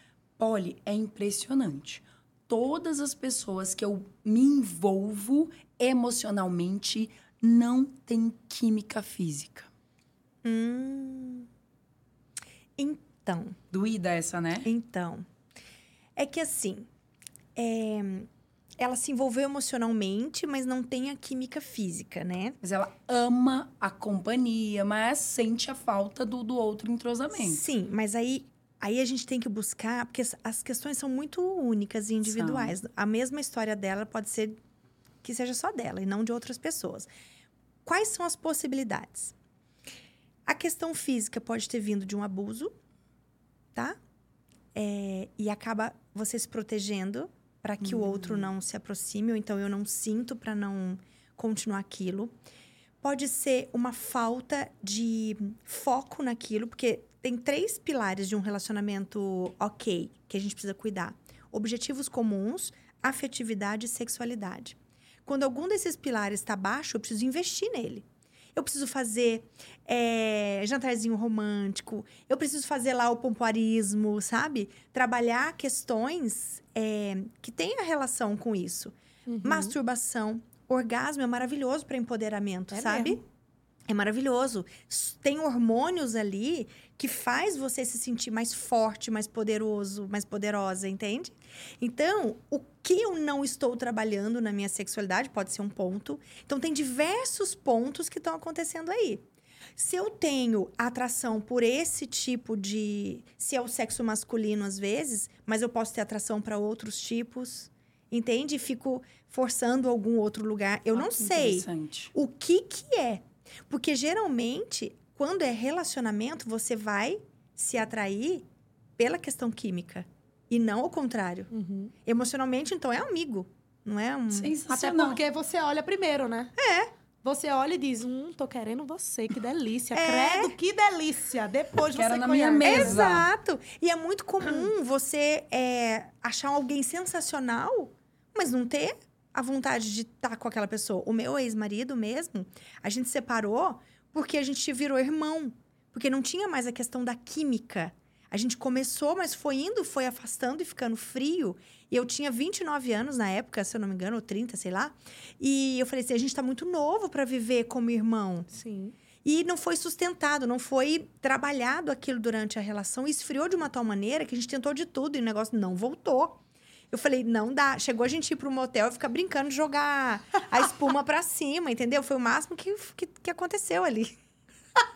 Polly, é impressionante. Todas as pessoas que eu me envolvo emocionalmente não têm química física. hum. Então, Doída essa, né? então. É que assim, é, ela se envolveu emocionalmente, mas não tem a química física, né? Mas ela ama a companhia, mas sente a falta do, do outro entrosamento. Sim, mas aí Aí a gente tem que buscar, porque as- questões são muito únicas e individuais. A mesma história dela pode ser que seja só dela e não de outras pessoas. Quais são as possibilidades? A questão física pode ter vindo de um abuso, tá? É, e acaba você se protegendo para que o outro não se aproxime, ou então eu não sinto para não continuar aquilo. Pode ser uma falta de foco naquilo, porque tem três pilares de um relacionamento ok que a gente precisa cuidar: objetivos comuns, afetividade e sexualidade. Quando algum desses pilares está baixo, eu preciso investir nele. Eu preciso fazer é, jantarzinho romântico. Eu preciso fazer lá o pompoarismo, sabe? Trabalhar questões é, que tenham relação com isso. Masturbação. Orgasmo é maravilhoso para empoderamento, É sabe? mesmo. É maravilhoso. Tem hormônios ali que faz você se sentir mais forte, mais poderoso, mais poderosa, entende? Então, o que eu não estou trabalhando na minha sexualidade pode ser um ponto. Então, tem diversos pontos que estão acontecendo aí. Se eu tenho atração por esse tipo de. Se é o sexo masculino às vezes, mas eu posso ter atração para outros tipos, entende? Fico forçando algum outro lugar. Eu Ah, não sei o que que é. Porque geralmente, quando é relacionamento, você vai se atrair pela questão química e não ao contrário. Uhum. Emocionalmente, então é amigo, não é um Até Sensacional. porque você olha primeiro, né? É. Você olha e diz, hum, tô querendo você, que delícia. Credo, que delícia. Depois Quero você na conhece. minha mesa. Exato. E é muito comum você é, achar alguém sensacional, mas não ter a vontade de estar com aquela pessoa. O meu ex-marido mesmo, a gente separou porque a gente virou irmão. Porque não tinha mais a questão da química. A gente começou, mas foi indo, foi afastando e ficando frio. E eu tinha 29 anos na época, se eu não me engano, ou 30, sei lá. E eu falei assim: a gente tá muito novo para viver como irmão. Sim. E não foi sustentado, não foi trabalhado aquilo durante a relação. E esfriou de uma tal maneira que a gente tentou de tudo e o negócio não voltou. Eu falei, não dá. Chegou a gente ir para um motel e ficar brincando de jogar a espuma pra cima, entendeu? Foi o máximo que, que, que aconteceu ali.